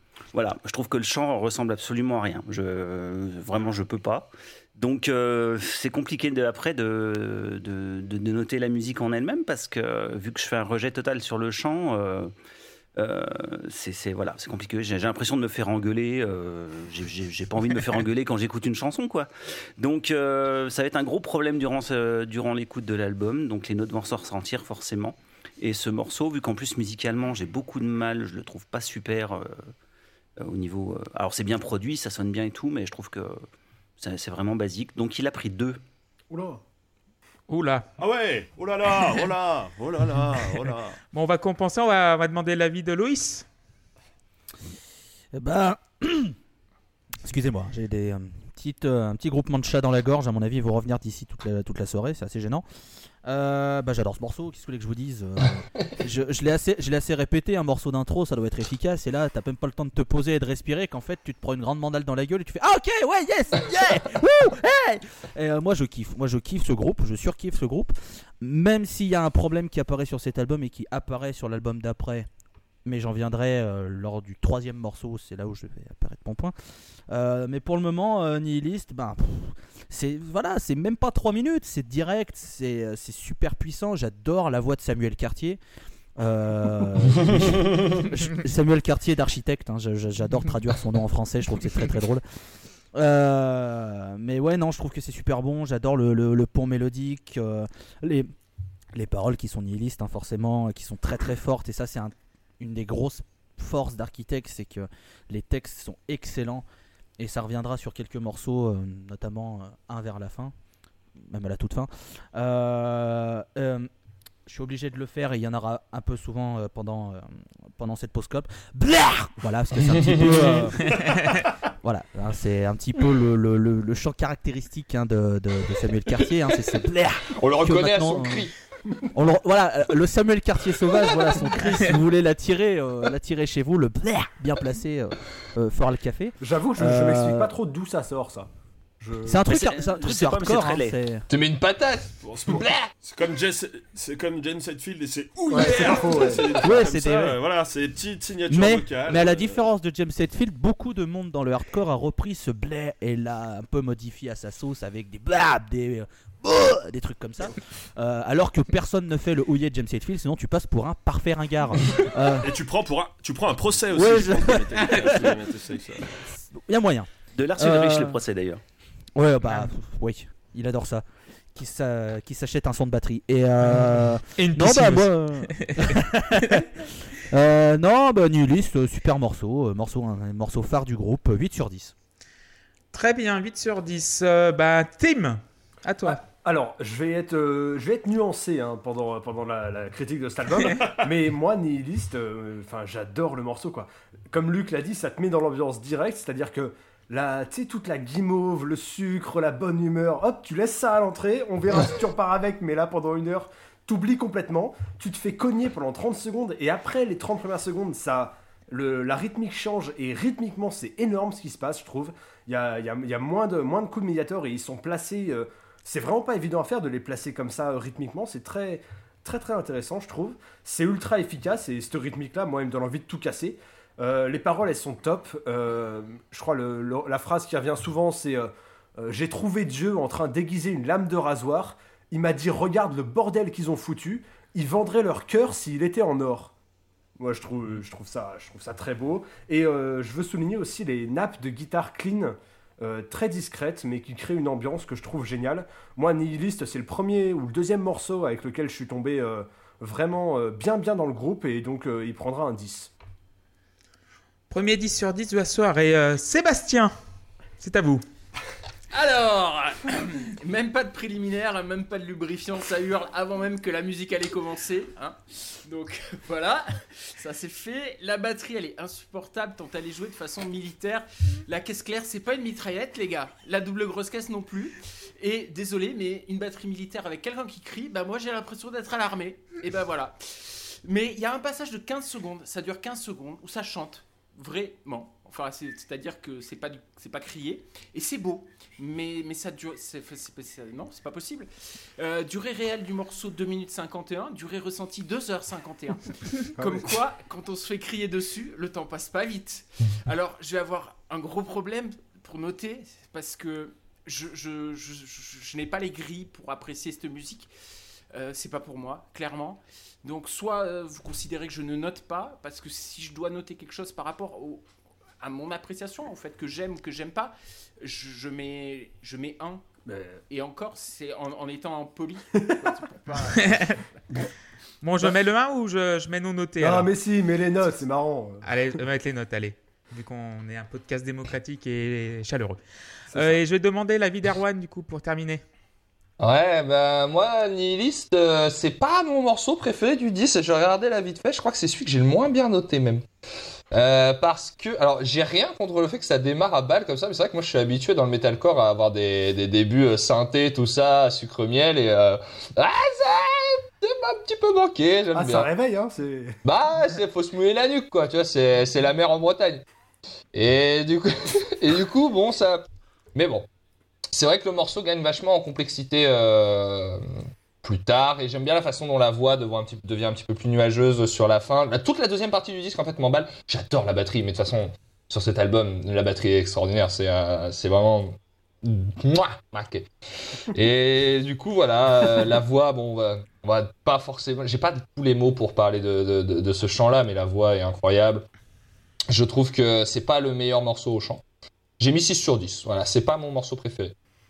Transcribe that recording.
Voilà, je trouve que le chant ressemble absolument à rien. Vraiment, je peux pas. Donc, euh, c'est compliqué de, après de, noter la musique en elle-même parce que vu que je fais un rejet total sur le chant, euh, euh, c'est voilà, c'est compliqué. J'ai l'impression de me faire engueuler. j'ai- pas envie de me faire engueuler quand j'écoute une chanson, quoi. Donc, ça va être un gros problème durant, l'écoute de l'album. Donc, les notes vont s'en ressentir forcément. Et ce morceau, vu qu'en plus musicalement j'ai beaucoup de mal, je le trouve pas super au niveau. euh, alors c'est bien produit, ça sonne bien et tout, mais je trouve que c'est c'est vraiment basique. Donc il a pris deux. Oula. Oula. Ah ouais Oh là là Oh là Oh là là Oh là Bon, on va compenser, on va, on va demander l'avis de Loïs. Eh ben, excusez-moi, j'ai des euh, euh, un petit groupement de chats dans la gorge. À mon avis, ils vont revenir d'ici toute la, soirée. C'est assez gênant. Euh, bah, j'adore ce morceau. Qu'est-ce que vous voulez que je vous dise Euh, Je, l'ai assez, répété. Un morceau d'intro, ça doit être efficace. Et là, t'as même pas le temps de te poser et de respirer. Qu'en fait, tu te prends une grande mandale dans la gueule et tu fais Ah, ok, ouais, yes, yeah. Et moi, je kiffe. Moi, je kiffe ce groupe. Je surkiffe ce groupe. Même s'il y a un problème qui apparaît sur cet album et qui apparaît sur l'album d'après, mais j'en viendrai euh, lors du troisième morceau, c'est là où je vais apparaître mon point. Euh, mais pour le moment, euh, Nihilist, ben, c'est voilà, c'est même pas 3 minutes, c'est direct, c'est euh, super puissant. J'adore la voix de Samuel Cartier. Je- Samuel Cartier d'architecte, hein, j'adore traduire son nom en français, je trouve que c'est très très drôle. Mais ouais, non, je trouve que c'est super bon. J'adore le, le- le pont mélodique, les, les paroles qui sont nihilistes, hein, forcément, qui sont très très fortes. Et ça, c'est un- une des grosses forces d'Architect, c'est que les textes sont excellents. Et ça reviendra sur quelques morceaux, euh, notamment euh, un vers la fin, même à la toute fin. Euh, euh, je suis obligé de le faire et il y en aura un peu souvent euh, pendant, euh, pendant cette pause. Blah Voilà, parce que c'est un petit peu. euh, voilà, hein, c'est un petit peu le, le, le- le chant caractéristique hein, de, de, de Samuel Cartier. hein, c'est ce blah On le reconnaît à son euh, cri. On le- voilà, euh, le Samuel Cartier sauvage, voilà son cri. Si vous voulez l'attirer, euh, l'attirer chez vous, le blah bien placé, euh, euh, fera le café. J'avoue que je, je m'explique pas trop d'où ça sort ça. Je... C'est un truc, c'est- c'est un truc hardcore. hein, Tu mets une patate. Bon, c'est, pour- c'est comme Jess, c'est comme Jen Setfield et c'est ouh Ouais, c'est faux, ouais. Euh, voilà, c'est des petites signatures Mais, vocales. mais à la différence de James Hetfield, beaucoup de monde dans le hardcore a repris ce blé et l'a un peu modifié à sa sauce avec des blab, des, euh, euh, des trucs comme ça. Euh, alors que personne ne fait le houillet de James Hetfield, sinon tu passes pour un parfait ringard. Euh, Et tu prends pour un, tu prends un procès aussi. Ouais, je. Il y a moyen. De Lars Euh, Ulrich le procès d'ailleurs. Ouais, bah oui, il adore ça. Qui s'a- qui s'achète un son de batterie. Et euh, Et une Non, bah moi. euh, euh, non, bah Nihilist, euh, super morceau, euh, morceau, un, un morceau phare du groupe, euh, 8 sur 10. Très bien, 8 sur 10. Euh, bah, Tim, à toi. Alors, je vais être, euh, je vais être nuancé hein, pendant, pendant la, la critique de cet album, mais moi, Nihilist, euh, enfin, j'adore le morceau quoi. Comme Luc l'a dit, ça te met dans l'ambiance directe, c'est-à-dire que la, tu sais, toute la guimauve, le sucre, la bonne humeur, hop, tu laisses ça à l'entrée, on verra si tu repars avec, mais là, pendant une heure, t'oublies complètement, tu te fais cogner pendant 30 secondes, et après les 30 premières secondes, ça, le, la rythmique change et rythmiquement c'est énorme ce qui se passe, je trouve. Il y a, y a moins, de, moins de coups de médiator et ils sont placés. euh, c'est vraiment pas évident à faire de les placer comme ça euh, rythmiquement. C'est très, très très intéressant, je trouve. C'est ultra efficace et cette rythmique-là, moi, elle me donne envie de tout casser. Euh, les paroles, elles sont top. Euh, je crois le, la phrase qui revient souvent, c'est J'ai trouvé Dieu en train d'aiguiser une lame de rasoir. Il m'a dit Regarde le bordel qu'ils ont foutu. Ils vendraient leur cœur s'il était en or. Moi, je trouve, je trouve, ça, je trouve ça très beau. Et je veux souligner aussi les nappes de guitare clean, euh, très discrètes, mais qui créent une ambiance que je trouve géniale. Moi, Nihilist, c'est le premier ou le deuxième morceau avec lequel je suis tombé euh, vraiment euh, bien, bien dans le groupe, et donc il prendra un 10. Premier 10 sur 10 de la soirée. Sébastien, c'est à vous. Alors, même pas de préliminaire, même pas de lubrifiant, ça hurle avant même que la musique allait commencer. hein. Donc voilà, ça c'est fait. La batterie elle est insupportable tant elle est jouée de façon militaire. La caisse claire c'est pas une mitraillette les gars, la double grosse caisse non plus. Et désolé, mais une batterie militaire avec quelqu'un qui crie, bah moi j'ai l'impression d'être à l'armée. Et ben voilà. Mais il y a un passage de 15 secondes, ça dure 15 secondes, où ça chante. Vraiment. Enfin, c'est-à-dire que c'est pas, c'est pas crié. Et c'est beau. Mais, mais ça dure. c'est- non, c'est pas possible. Euh, durée réelle du morceau 2 minutes 51, durée ressentie 2h51. Comme quoi, quand on se fait crier dessus, le temps passe pas vite. Alors, je vais avoir un gros problème pour noter, parce que je, je, je, je- je n'ai pas les grilles pour apprécier cette musique. Euh, c'est pas pour moi, clairement. Donc, soit euh, vous considérez que je ne note pas, parce que si je dois noter quelque chose par rapport au, à mon appréciation, au fait que j'aime ou que j'aime pas, je, je mets, je mets un. Et encore, c'est en, en étant poli. pas- Bon, je mets le 1 ou je, je mets non noté Ah, mais si, mais les notes, c'est marrant. Allez, je vais mettre les notes, allez. Vu qu'on est un podcast démocratique et chaleureux. Euh, et je vais demander l'avis d'Erwan, du coup, pour terminer. Ouais, bah moi, Nihilist, euh, c'est pas mon morceau préféré du 10. J'ai regardé la vite fait, je crois que c'est celui que j'ai le moins bien noté même. Euh, parce que, alors j'ai rien contre le fait que ça démarre à balle comme ça, mais c'est vrai que moi je suis habitué dans le metalcore à avoir des, des débuts euh, synthé, tout ça, sucre miel et euh, ah ça un petit peu manqué, j'aime Ah, bien. ça réveille, hein, c'est. Bah, c'est faut se mouiller la nuque, quoi. Tu vois, c'est c'est la mer en Bretagne. Et du coup, et du coup, bon, ça. Mais bon, c'est vrai que le morceau gagne vachement en complexité euh, plus tard, et j'aime bien la façon dont la voix devient un petit, peu plus nuageuse sur la fin. Toute la deuxième partie du disque, en fait, m'emballe. J'adore la batterie, mais de toute façon, sur cet album, la batterie est extraordinaire. C'est euh, vraiment. Mouah, marqué. Et du coup, voilà, euh, la voix, bon, on va, pas forcément. J'ai pas tous les mots pour parler de, de ce chant-là, mais la voix est incroyable. Je trouve que c'est pas le meilleur morceau au chant. J'ai mis 6 sur 10. Voilà, c'est pas mon morceau préféré.